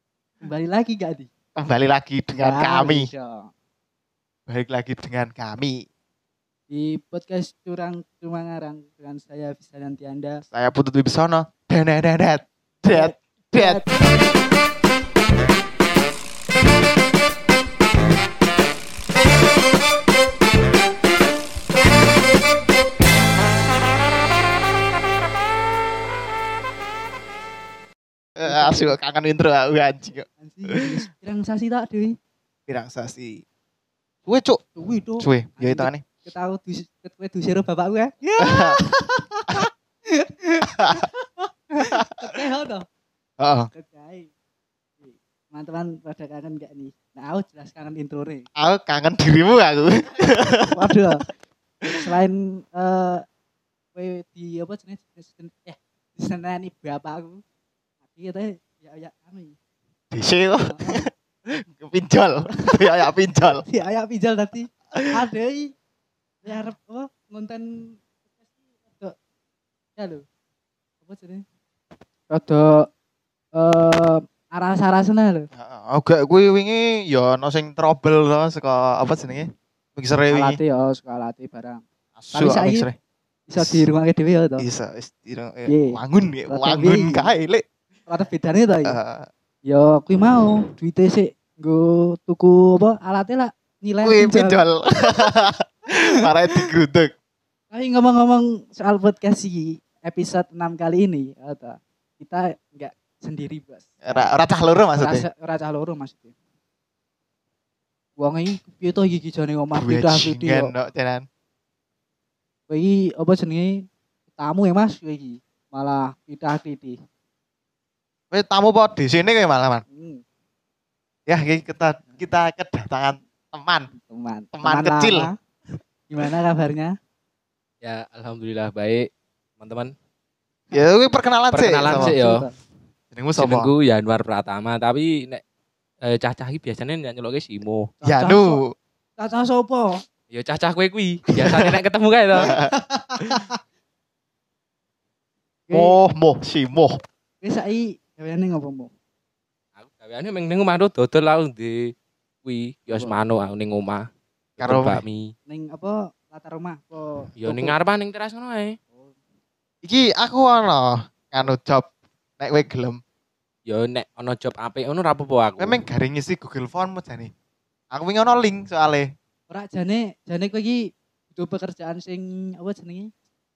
Kembali lagi gak di? Kembali lagi dengan kami. dong. Balik lagi dengan kami. Di podcast Curang Cuma Ngarang dengan saya Bisa Nanti Anda. Saya Putut Wibisono. Dedet dedet dedet. Eh, Asyik kangen intro aku anjing kok. Pirang sasi tak Dewi? Pirang sasi. Suwe cuk. Tuwi tuh. Suwe. Ya itu aneh. Ketahu dus ketwe dusiro bapakku ya. Kekeho toh. Heeh. Kekai. Teman-teman pada kangen gak nih? Nah, aku jelas kangen intro nih. Aku kangen dirimu aku. Waduh. Selain eh kowe di apa jenenge eh diseneni bapakku. Tapi katanya ya ya kami. Disi kok pinjol. Ya ya pinjol. Si ayak pinjal tadi. Ada. Ya arep apa rada ya lho. Apa jenenge? Rada eh aras-arasna lho. Oh gak kuwi wingi ya ono sing trouble to saka apa jenenge? Mixere wingi. Alate ya, suka alate barang. Asu mixere. Bisa dirungake dhewe ya to. Bisa wis eh, Piye? wangun ya, wangun kae lek. Rada bedane to iki. Eh, Ya kuwi mau duite sik nggo tuku apa alate lah nilai Kuwi pinjol. Parah digruduk. Tapi ngomong-ngomong soal podcast iki episode 6 kali ini ya toh, kita enggak sendiri bos. Ora ora cah loro maksudnya. Ora cah loro maksudnya. Wong iki piye to iki jane omah pindah no jalan. Kowe iki apa jenenge tamu ya Mas kowe iki. Malah pindah titi. Wis tamu po di sini kayak malah man. Hmm, Ya kita kita kedatangan teman. teman. Teman kecil. lama. Gimana kabarnya? Ya, alhamdulillah baik, teman-teman. Ya kuwi perkenalan sih. Perkenalan sih ya. Jenengmu sapa? Jenengku Yanwar Pratama, tapi nek eh, cacah iki biasanya nek nyeloke Simo. Ya nu. Caca sopo? Ya cacah kowe kuwi. Biasanya nek ketemu kae to. Moh moh si moh. Kowe saiki gaweane ngopo mo? Aku gaweane meng ning omah tuh dodol aku di kuwi kios mano aku ning omah. Karo bakmi. Ning apa latar rumah apa? Ya ning toko? ngarepan ning teras ngono ae. Iki aku ono anu job nek kowe gelem. Ya nek ana job apik ngono ra apa-apa aku. Memang garing ngisi Google Form jane. Aku wingi ono link soalnya. Ora jane jane kowe iki butuh pekerjaan sing apa jenenge?